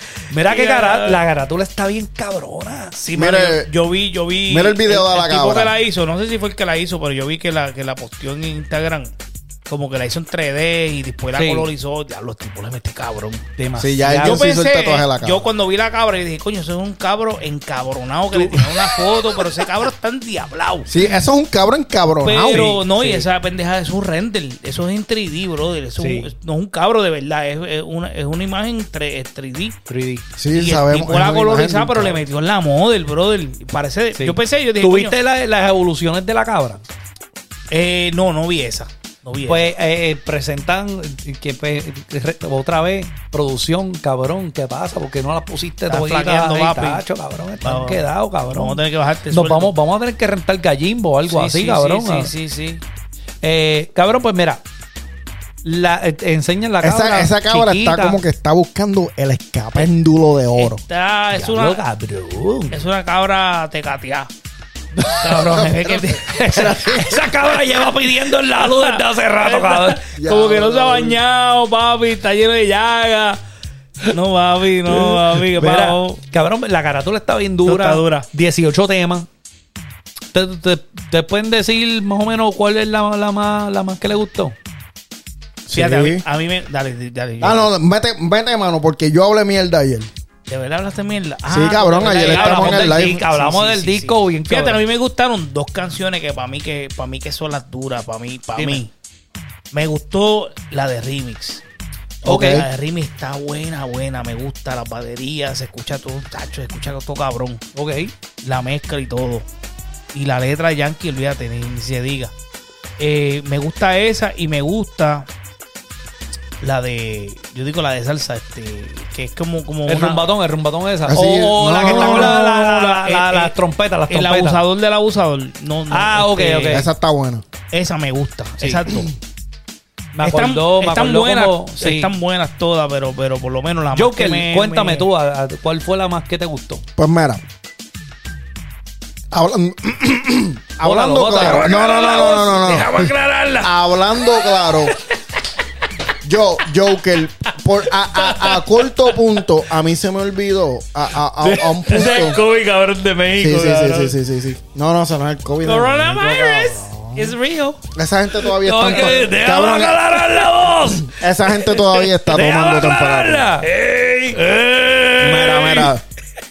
Mira que Mira. cara, la carátula está bien cabrona. Sí, Mire- mano, yo, yo vi, yo vi. mira el video de la tipo cabra. que la hizo, no sé si fue el que la hizo, pero yo vi que la, que la posteó en Instagram. Como que la hizo en 3D y después la Sí. colorizó. Ya los tipos le metí cabrón. Demasiado. Sí, ya él Yo se hizo el pensé, tatuaje de la cabra. yo cuando vi la cabra, yo dije, coño, eso es un cabro encabronado que le tiró una foto, pero ese cabro está endiablado. Sí, eso es un cabrón encabronado. Pero no, y sí. esa pendeja es un render. Eso es en 3D, brother. Eso es un- Sí. es- no es un cabro de verdad. Es, es una, es una imagen tre- es 3D. 3D. Sí, y el sabemos. tipo la es una imagen de colorizaba, un pero le cabrón. metió en la model, brother. Y Parece, Sí. Yo pensé, yo dije, ¿Tuviste coño, la- las evoluciones de la cabra? eh, no, no vi esa. No vi Pues eh, presentan eh, que pues, re- otra vez producción, cabrón, ¿qué pasa? Porque no la pusiste Estás todita flaqueando, ahí, papi. tacho, cabrón, están Vamos. quedados, esa. cabrón. Vamos a tener que bajarte el Nos sueldo. vamos, vamos a tener que rentar gallimbo o algo Sí, así, sí, cabrón. ah. Sí, sí, sí, sí. Eh, cabrón, pues mira, la, eh, te enseñan la cabra. Esa, esa cabra está chiquita. como que está buscando el escapéndulo de oro. Está- es, Diablo, una, cabrón. es una cabra tecateada. Cabrón, es que Esa, esa cabra lleva pidiendo el lado desde hace rato, cabrón. Como que no se ha bañado, papi, está lleno de llaga. No, papi, no, papi, que Mira, pavo. cabrón, la carátula está bien dura. Está dura. 18 temas. ¿Te, te- te pueden decir más o menos cuál es la, la más, la más que le gustó? Fíjate, a, mí, Sí. a mí me. Dale, di- dale. yo- Ah, no, vete, vete, mano, porque yo hablé mierda ayer. ¿De verdad hablaste mierda? Ah, Sí, cabrón, porque ayer ya estamos hablamos en el del live. disco, Sí, Hablamos sí, del sí, disco sí. bien Fíjate, cabrón. a a mí me gustaron dos canciones que para mí que para mí que son las duras, para mí, para Dime. mí. Me gustó la de Remix. Ok. Porque La de Remix está buena, buena, me gusta las baterías, se escucha todo, tacho, se escucha todo cabrón, Ok. la mezcla y todo. Y la letra de Yankee, olvídate, ni, ni se diga. Eh, me gusta esa y me gusta la de, yo digo la de salsa, este, que es como, como El una- rumbatón, el rumbatón esa. Así es. o o la que Ah, No, está con la, la, no, la, no, no, la- eh, la- eh, las trompetas, las el trompetas. abusador del abusador. No, no, Ah, ok, ok. Esa está buena. Esa me gusta. Sí. Exacto. Me acordó, me están acordó buenas, como- sí. están buenas todas, pero, pero por lo menos la más Joker, que me- cuéntame me- tú, a- a- ¿cuál fue la más que te gustó? Pues mira. Hablan- hablando bótalo. claro. No, no, no, no, no, no, no. aclararla. Hablando claro. Yo, Joker, por, a, a- a corto punto, a mí se me olvidó. A, a- a- a un punto. Ese es el COVID, cabrón, de Sí, México. sí, sí, cabrón. sí, sí, sí, sí. No, no, se no es el COVID. Coronavirus is real. Esa gente todavía está. Joker, en- déjame Cabrón, aclarar la voz. esa gente todavía está tomando Eh. Déjame temporada. aclararla. Ey, ey. Mira, mira.